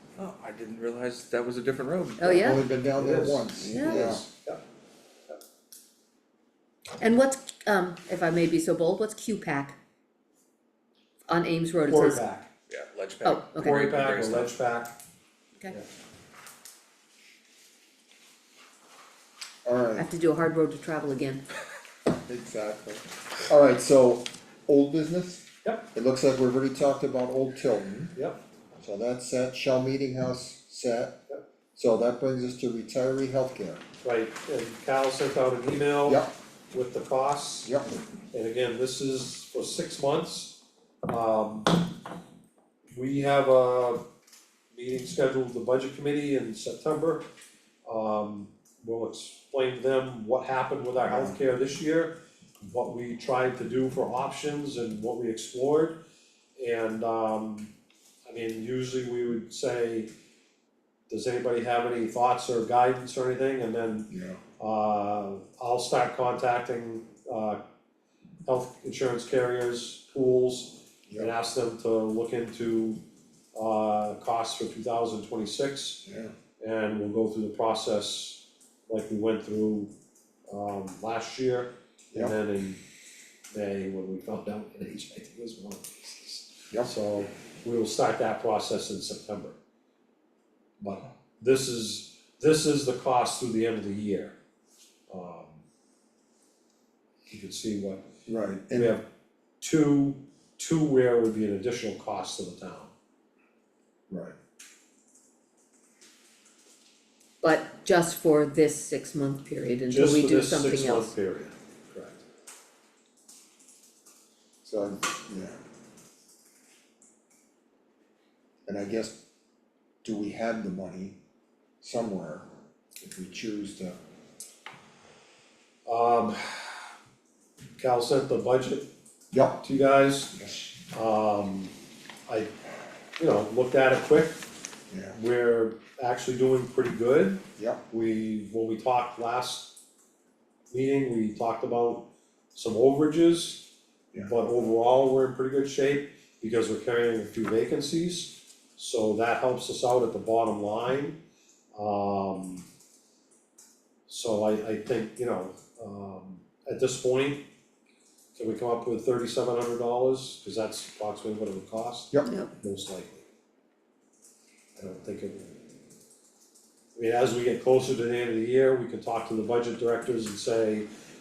Oh, I didn't realize that was a different road. Oh, yeah, only been down there It is. once, It yeah. is. Yeah. and what's, um, if I may be so bold, what's Q-Pack? On Ames Road, it Quarry says, back, Yeah, ledge pack. Oh, okay. quarry back Very or slow. ledge back, okay, I Alright, have to do a hard road to travel again, exactly. Alright, so, old business, yep, it looks like we've already talked about Old Tilton, yep, so that's set, Shell Meeting House set. Yep. So that brings us to retiree healthcare, right, and Cal sent out an email yep, with the costs. yep, And again, this is for six months. Um, we have a meeting scheduled with the budget committee in September. Um, we'll explain to them what happened with our healthcare this year, what we tried to do for options and what we explored. And, um, I mean, usually we would say, does anybody have any thoughts or guidance or anything? And then yeah, uh, I'll start contacting, uh, health insurance carriers, pools, and Yeah. ask them to look into, uh, costs for two thousand twenty-six, yeah, and we'll go through the process like we went through, um, last year, Yeah. and then in May, when we found out that HIV was one of the cases. Yeah. So, we will start that process in September. But this is, this is the cost through the end of the year. Um, You can see what, right, we and, have two, two where would be an additional cost to the town. right, but just for this six-month period until we do Just for something else. this six month period, correct. so, yeah. And I guess, do we have the money somewhere if we choose to, Um, Cal sent the budget yep, to you guys, yes, um, I, you know, looked at it quick, yeah, we're actually doing pretty good. yep. We, when we talked last meeting, we talked about some overages. Yeah. But overall, we're in pretty good shape because we're carrying a few vacancies, so that helps us out at the bottom line. Um, so I, I think, you know, um, at this point, can we come up with thirty-seven hundred dollars? Cause that's approximately what it would cost Yep. most likely. I don't think it. I mean, as we get closer to the end of the year, we can talk to the budget directors and say,